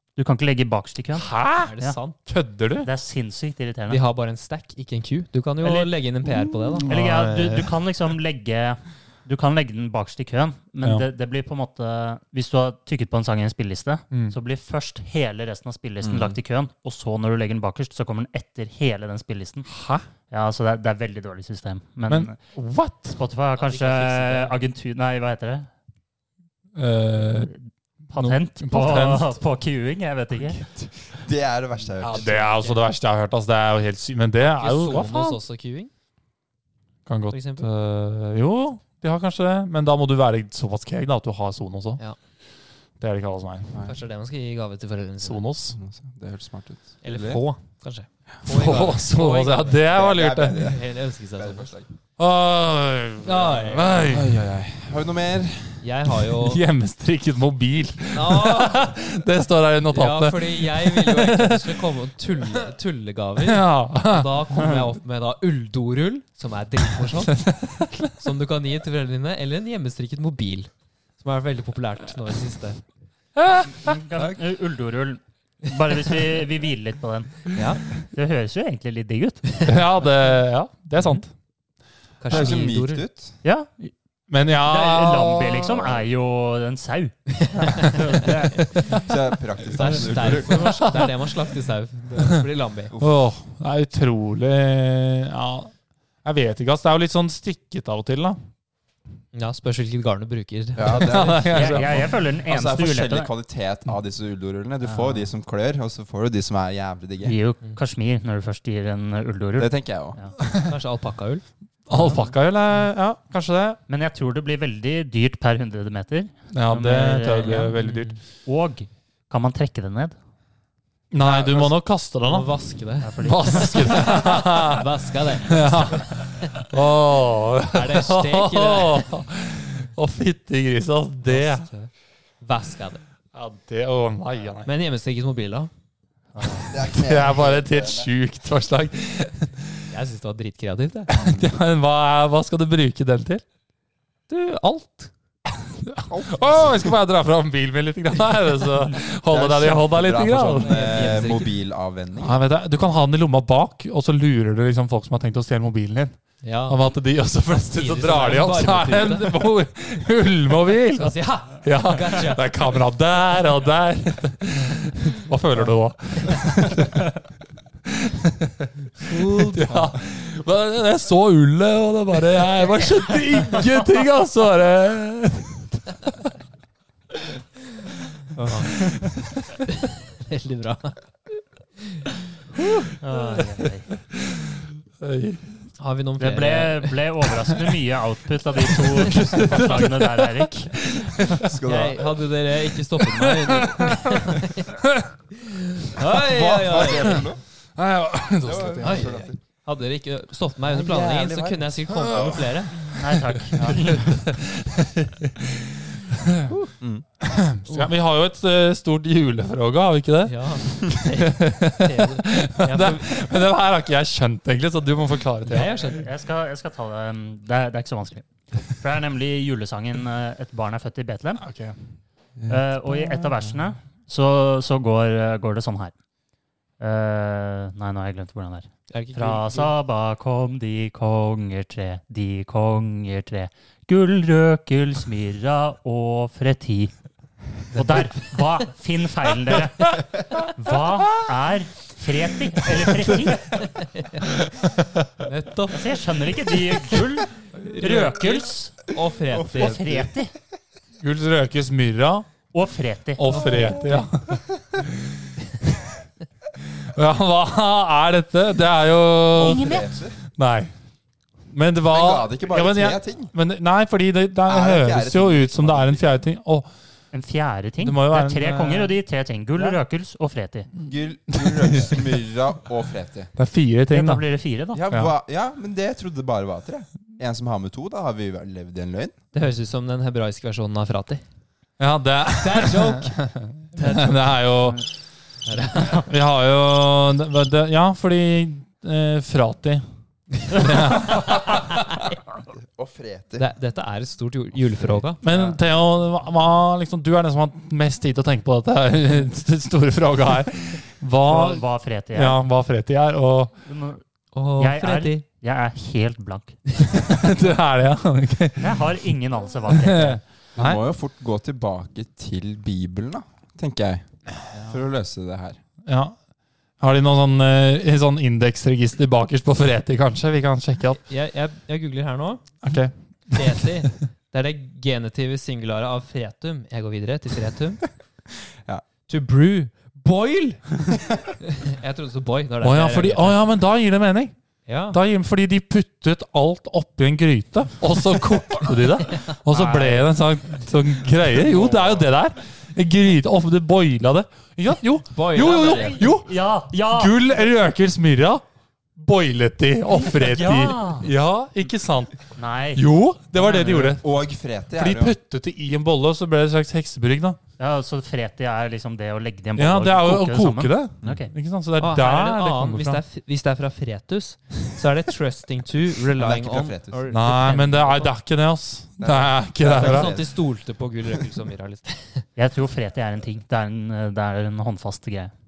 Du kan ikke legge bakst i køen. Hæ? Er det Ja. sant? Kødder du? Det er sinnssykt irriterende. De har bare en stack, ikke en queue. Du kan jo Eller- legge inn en PR på det, da. Eller ja, du, du kan liksom legge Du kan legge den bakst i køen, men Ja. det, det blir på en måte Hvis du har tykket på en sang i en spilleliste, Mm. så blir først hele resten av spillelisten Mm. lagt i køen, og så når du legger den bakerst, så kommer den etter hele den spillelisten. Hæ? Ja, så det er, det er veldig dårlig system. Men, Men- What? Spotify har Ja, de kan kanskje fikse det. agentur... Nei, hva heter det? Eh, Patent, No- på, patent. på queuing? Jeg vet ikke. Det er det verste jeg ja, har hørt. det er altså det verste jeg har hørt. Altså, det er jo helt sykt. Men det er Ikke jo Hva Sonos faen? også queuing? Kan godt for eksempel? eh, Jo, de har kanskje det. Men da må du være såpass keeg da, at du har Sonos også. Ja. Det er det ikke alle som er. Nei. Sånn, Kanskje det er det man skal gi gave til foreldrene sine. Sonos. Det hørtes smart ut. Eller få, kanskje. i Få gave. Sonos, ja. Det var lurt, det. bedre. Eller ønske seg Bedre sånn. forslag. Oi. Oi. Oi. Oi, oi, oi. Har vi noe mer? Jeg har jo Hjemmestrikket mobil. Nå, Det står her i Ja, notatene. fordi jeg ville jo egentlig at det skulle komme noen tulle, tullegaver. Ja. Da kommer jeg opp med da ulldorull, som er dritmorsomt. Som du kan gi til foreldrene dine. Eller en hjemmestrikket mobil, som har vært veldig populært nå i det siste. Kan- Ulldorull. Bare hvis vi, vi hviler litt på den. Ja, Det høres jo egentlig litt digg ut. Ja, det, ja, det er sant. Det høres jo Kashmirdorull. mykt ut. Ja, Men ja det er- Ah. Lambi liksom er jo en sau. Det er- Så det er praktisk. Det er derfor man- det er det man slakter sau. Det blir lambi. Åh, det er utrolig Ja, jeg vet ikke, ass. Det er jo litt sånn stikket av og til, da. Ja, Spørs hvilket garn du bruker. Ja, det er litt- Jeg, jeg, jeg føler den Altså, eneste det er ulempen forskjellig kvalitet av disse ulldorullene. Du får jo de som klør, og så får du de som er jævlig Du digge. gir jo kasjmir når du først gir en eh, ulldorull. Det tenker jeg òg. Kanskje alpakkaull. Alpakka, eller? Ja, kanskje det. Men jeg tror det blir veldig dyrt per 100 meter. Ja, det tror jeg blir Ja. veldig dyrt. Og kan man trekke det ned? Nei, du må nok kaste den, Må da. vaske det. Ja, fordi- Vaske den. Vaska det. Ja. Åh. Er det stek i det? Å, fytti grisen, ass. Det Vaska det. Ja, det Å, nei, ja, nei. Men hjemmestrikket mobil, da? Det er bare et helt sjukt forslag. Jeg syns det var dritkreativt. jeg. Men hva, er- hva skal du bruke den til? Du, alt. Å, jeg skal bare dra fram bilen min litt grann her, og så holde den i hånda litt. Grann. Sånn, eh, mobilavvenning. Ja, vet du, du kan ha den i lomma bak, og så lurer du liksom folk som har tenkt å stjele mobilen din. Ja. Om at de også plutselig så drar de opp, så er det en mo- Så ullmobil! jeg sier, «Ha, Ja, gotcha. det er kamera der og der. Hva føler du nå? Food. Ja. Men jeg så ullet, og det bare Jeg bare skjønte ingenting, altså! Bare. Veldig bra. Oi, oi, oi. Oi. Har vi noen Det flere? ble, ble overraskende mye output av de to forslagene der, Eirik. Skal du ha? Jeg, hadde dere ikke stoppet meg Oi, Hva oi, hva er oi. det for noe? Nei, ja. Det var- Oi, oi. Hadde dere ikke stoppet meg under planleggingen, så kunne jeg sikkert kommet på noen flere. Nei takk. Mm. Ja, vi har jo et eh, stort julefråga, har vi ikke det? Ja. Jeg, det? Men den her har ikke jeg skjønt, egentlig, så du må forklare til. jeg har skjønt. Jeg skal, jeg skal ta det. um, Det er, det er ikke så vanskelig. For det er nemlig julesangen eh, 'Et barn er født i Betlehem'. Okay. Eh, og i et av versene så, så går, eh, går det sånn her. Eh, nei, nå har jeg glemt hvordan det er. Er det ikke Fra gull- Saba kom de konger tre, de konger tre. Gull, rød, gull, smirra og freti. Og der hva, Finn feilen, dere. Hva er freti? Eller freti? Nettopp. Altså, jeg skjønner ikke. De gull, røkels Og og Freti. freti. Guls røkes myrra Og freti. og freti, ja. ja. Hva er dette? Det er jo Ingen vet. Nei. Men det var Men ga det ikke bare ja, men tre jeg- ting? men, Nei, fordi det, det Er det en fjerde høres jo ting? ut som det er en fjerde ting. Å, En fjerde ting. Det Det, må jo være er tre en, eh, konger, og de tre ting. Gull, røkels og freti. Gull, røks, myrra og freti. det er fire Ja, ting, da. da blir det fire, da. Ja, hva, ja, men det trodde det bare var tre. En som har med to, da har vi vel levd i en løgn. Det høres ut som den hebraiske versjonen av Frati. Ja, det, er joke. det er jo Vi har jo det, det, Ja, fordi eh, Frati Og freti. Det, dette er et stort jul- julefråga. Men Theo, hva, hva, liksom, du er den som har hatt mest tid til å tenke på dette her, den store fråga her. Hva, Og hva freti er. ja, hva Freti er, og Du må- Og Jeg er- Freti. Jeg er helt blank. Du er det, ja? Ok. Jeg har ingen anelse hva freti er. Vi må jo fort gå tilbake til Bibelen, da, tenker jeg. For å løse det her. Ja. Har de noe sånn, eh, sånn indeksregister bakerst på Freti, kanskje? Vi kan sjekke opp. Jeg, jeg, jeg googler her nå. Ok. Freti. Det er det genitive singularet av fretum. Jeg går videre til fretum. Ja. To brew. Boil! jeg trodde det sto boy. det var Å derfor ja, jeg fordi, reagerte. å, ja, men da gir det mening. ja. Da gir det, fordi de puttet alt oppi en gryte, og så kokte de det. Og så ble det en sånn, sånn greie. Jo, det er jo det det er. En Gryte opp, det boila det. Ja, jo, Boila jo, jo, jo, det. jo. Ja, ja! Gull, røkels, myrra. Boilet de, ofret de. Ja. Ja, ikke sant? Nei. Jo, det var det de gjorde. Og freti For er de jo puttet det i en bolle, og så ble det et slags heksebrygg, da. Ja, så freti er liksom det å legge det i en bolle Ja, det er jo å koke sammen? det. Ok. Ikke sant? Så det Ah, er her der er det en det annen. kommer Hvis det, fra. er, f- hvis det er fra Fretus, så er det 'trusting to, relying ikke fra on' Fretus. or Nei, men det er, det er ikke det, ass. Det er Det ikke er det. ikke sånn at de stolte på gull, røkelse og myrra. Liksom. Jeg tror freti er en ting. Det er en, eh, det er en håndfast greie.